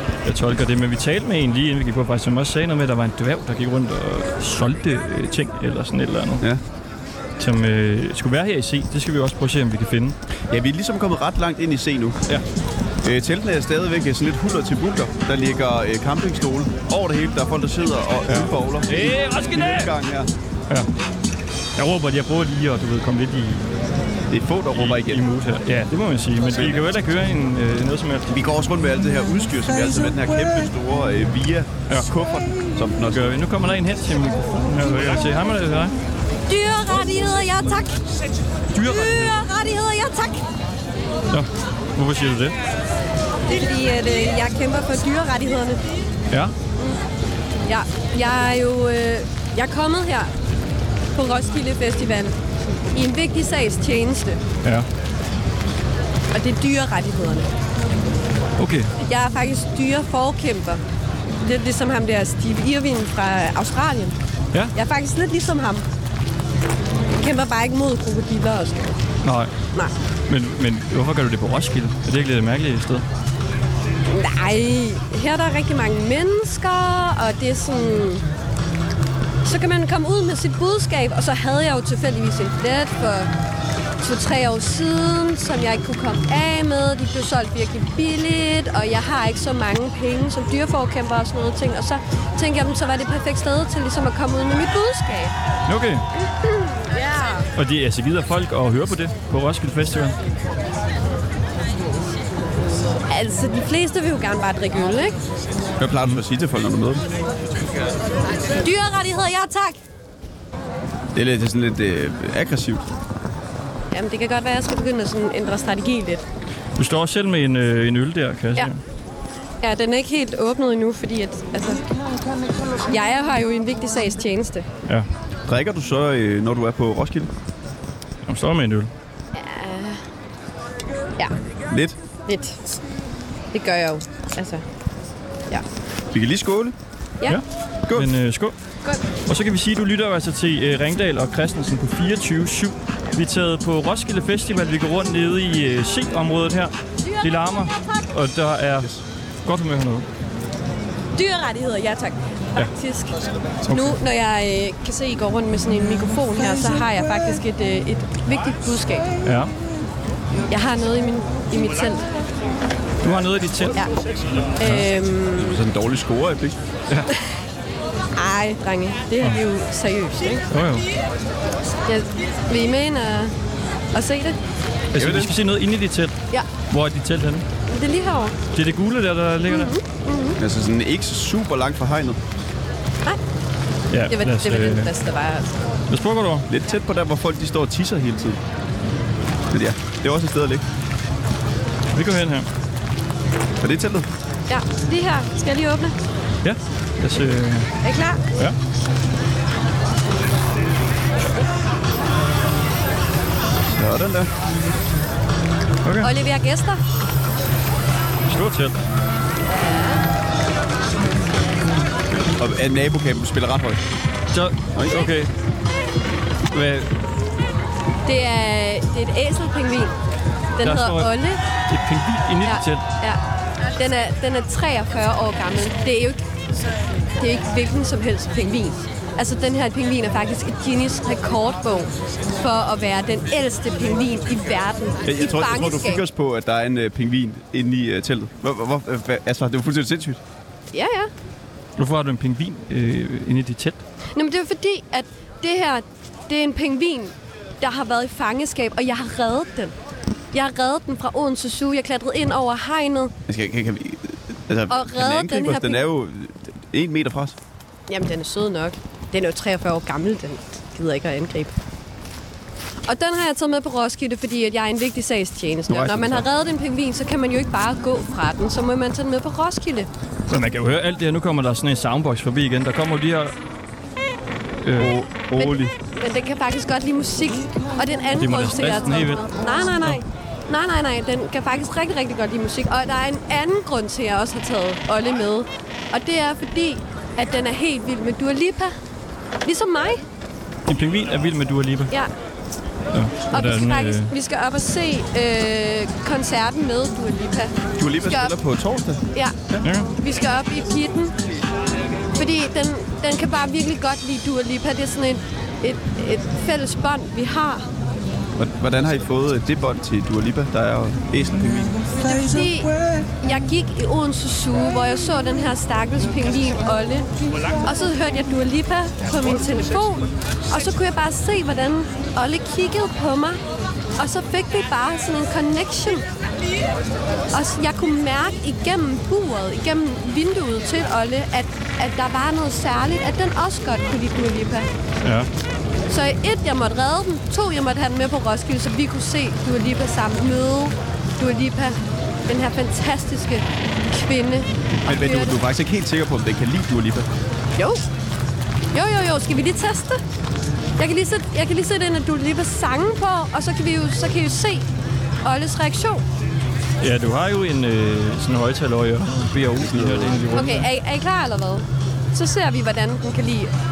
jeg tolker det. Men vi talte med en lige inden vi gik på, faktisk, som også sagde noget med, at der var en dværg, der gik rundt og solgte øh, ting eller sådan et eller andet. Ja. Som øh, skulle være her i C. Det skal vi også prøve at se, om vi kan finde. Ja, vi er ligesom kommet ret langt ind i C nu. Ja. Øh, teltene er stadigvæk sådan lidt huller til bulter. Der ligger øh, campingstole over det hele. Der er folk, der sidder og ja. udbowler. Øh, Roskilde! Gang her. Jeg råber, at jeg prøver lige at du ved, komme lidt i, Det er få, der råber i, i igen. mood her. Ja, det må man sige. Men vi kan jo heller ikke høre en, øh, noget som helst. Vi går også rundt med alt det her udstyr, som vi altid med den her kæmpe store øh, via Ja. ja. kuffert, som den også Gør vi. Nu kommer der en hen til mikrofonen. her, vil Jeg vil sige, hej med dig. Dyrerettigheder, ja tak. Dyr. Dyrerettigheder, ja tak. Nå, hvorfor siger du det? Det er fordi, at øh, jeg kæmper for dyrerettighederne. Ja. Ja, jeg er jo øh, jeg er kommet her på Roskilde Festival i en vigtig sags tjeneste, Ja. og det er dyrerettighederne. Okay. Jeg er faktisk dyreforkæmper. Lidt ligesom ham der Steve Irwin fra Australien. Ja. Jeg er faktisk lidt ligesom ham. Jeg kæmper bare ikke mod krokodiller og sådan noget. Nej. Nej. Men, men hvorfor gør du det på Roskilde? Er det ikke lidt et mærkeligt sted? Nej, her er der rigtig mange mennesker, og det er sådan... Så kan man komme ud med sit budskab, og så havde jeg jo tilfældigvis en billet for to-tre år siden, som jeg ikke kunne komme af med. De blev solgt virkelig billigt, og jeg har ikke så mange penge som dyreforkæmper og sådan noget ting. Og så tænkte jeg, "Jamen, så var det et perfekt sted til ligesom at komme ud med mit budskab. Okay. Ja. Og det er altså gider folk at høre på det på Roskilde Festival? Altså, de fleste vil jo gerne bare drikke øl, ikke? Hvad plejer du at sige til folk, når du møder dem? Dyrerettigheder, ja tak! Det er, lidt, det er sådan lidt øh, aggressivt. Jamen, det kan godt være, at jeg skal begynde at sådan ændre strategi lidt. Du står også selv med en, øh, en øl der, kan jeg Ja. se. Ja, den er ikke helt åbnet endnu, fordi at, altså, jeg er her jo i en vigtig sags tjeneste. ja. Drikker du så, øh, når du er på Roskilde? Du står med en øl. Ja, Lidt. lidt. Det gør jeg jo. Altså, ja. Vi kan lige skåle. Ja. Ja, ja. Skål. Men øh, skål. Og så kan vi sige, at du lytter jo altså til øh, Ringdal og Christensen på 24-7. Vi er taget på Roskilde Festival. Vi går rundt nede i øh, C-området her. Det larmer, og der er godt humør hernede. Dyrerettigheder, ja tak. Faktisk. Nu, når jeg øh, kan se, at I går rundt med sådan en mikrofon her, så har jeg faktisk et, øh, et vigtigt budskab. Ja. Jeg har noget i, min, i mit telt. Du har noget af dit telt. Ja. Øhm, Det er sådan en dårlig score, jeg fik. ej, drenge, det her det er jo seriøst, ikke? Jo, jo. Jeg, vil I med ind og, og se det? Altså, vi skal se noget inde i dit telt. Ja, Hvor er dit telt henne? det er lige herovre. Det er det gule der, der ligger Mhm. mm-hmm. Altså sådan ikke så super langt fra hegnet. Nej, der? Ja, det var lad os, det, var øh, det bedste, der var. Altså. Hvad spurgte du over? Lidt tæt på der, hvor folk de står og tisser hele tiden. Men ja, det er også et sted at ligge. Vi går hen her. Er det teltet? Ja, lige her. Skal jeg lige åbne? Ja. Lad os, øh, Er I klar? Ja. Sådan der. Og leverer gæster. stort telt. Og at nabokampen spiller ret højt. Så, okay. Hvad, Det er, det er et æselpingvin. Den Der hedder står- Olle. det er pingvin inde i Ja, dit telt. ja. Den er, den er 43 år gammel. Det er jo ikke, det er jo ikke hvilken som helst pingvin. Altså, den her pingvin er faktisk et Guinness rekordbog for at være den ældste pingvin i verden. Jeg, jeg, I tror, jeg tror, du fangeskab. fik os på, at der er en øh, pingvin inde i øh, teltet. Hvor, hvor, hvor, hvad- altså, det var fuldstændig sindssygt. Ja, ja. Hvorfor har du en pingvin øh, inde i dit telt? Nå, men det er fordi, at det her, det er en pingvin, der har været i fangeskab, og jeg har reddet den. Jeg har reddet den fra Odense Zoo. Jeg klatrede ind over hegnet. Altså, kan, kan, kan vi, altså, Og kan den redde angribe den her os? Den ping- er jo en meter fra os. Jamen, den er sød nok. Den er jo 43 år gammel, den gider ikke at angribe. Og den har jeg taget med på Roskilde, fordi at jeg er en vigtig sagstjeneste. Nu Og rejser når den man sig. har reddet en pingvin, så kan man jo ikke bare gå fra den. Så må man tage den med på Roskilde. Men man kan jo høre alt det her. Nu kommer der sådan en soundbox forbi igen. Der kommer jo de her... Øh, Rolig. Men den kan faktisk godt lide musik. Og den Det anden må da grund til, at jeg har stresse den taget helt den med- Nej, nej, nej. Nej, nej, nej. Den kan faktisk rigtig, rigtig godt lide musik. Og der er en anden grund til, at jeg også har taget Olle med. Og det er fordi, at den er helt vild med Dua Lipa. Ligesom mig. din pingvin er vild med Dua Lipa. Ja. Ja. Og vi skal, den, faktisk, vi skal op og se øh, koncerten med Dua Lipa. Du lige Vi skal spiller op, på torsdag. ja, ja. vi skal op i pitten. Fordi den, den kan bare virkelig godt lide Dua Lipa. Det er sådan et, et, et fælles bånd, vi har. Hvor- Hvordan har I fået øh, det bånd til Dua Lipa? Der er jo æselpingvin. Fordi jeg gik i Odense Zoo, hvor jeg så den her stakkels pingvin Olle. Og så hørte jeg Dua Lipa på min telefon. Og så kunne jeg bare se, hvordan Olle kiggede på mig. Og så fik vi bare sådan en connection. Og s- jeg kunne mærke igennem buret, igennem vinduet til Olle, at, at der var noget særligt, at den også godt kunne lide Dua Lipa. ja. Så et, jeg måtte redde dem. To, jeg måtte have dem med på Roskilde, så vi kunne se Dua Lipa sammen. Møde Dua Lipa, den her fantastiske kvinde. og Men, men du, høre du det. er faktisk ikke helt sikker på, om den kan lide Dua Lipa. Jo. Jo, jo, jo. Skal vi lige teste? Jeg kan lige sætte, jeg kan lige sætte en af Dua Lipas sange på, og så kan vi jo, så kan I jo se Olles reaktion. ja, du har jo en øh, sådan højtaler i ørerne. BAU, vi hører det egentlig rundt. Okay, er, I- er I klar eller hvad? Så ser vi, hvordan den kan lide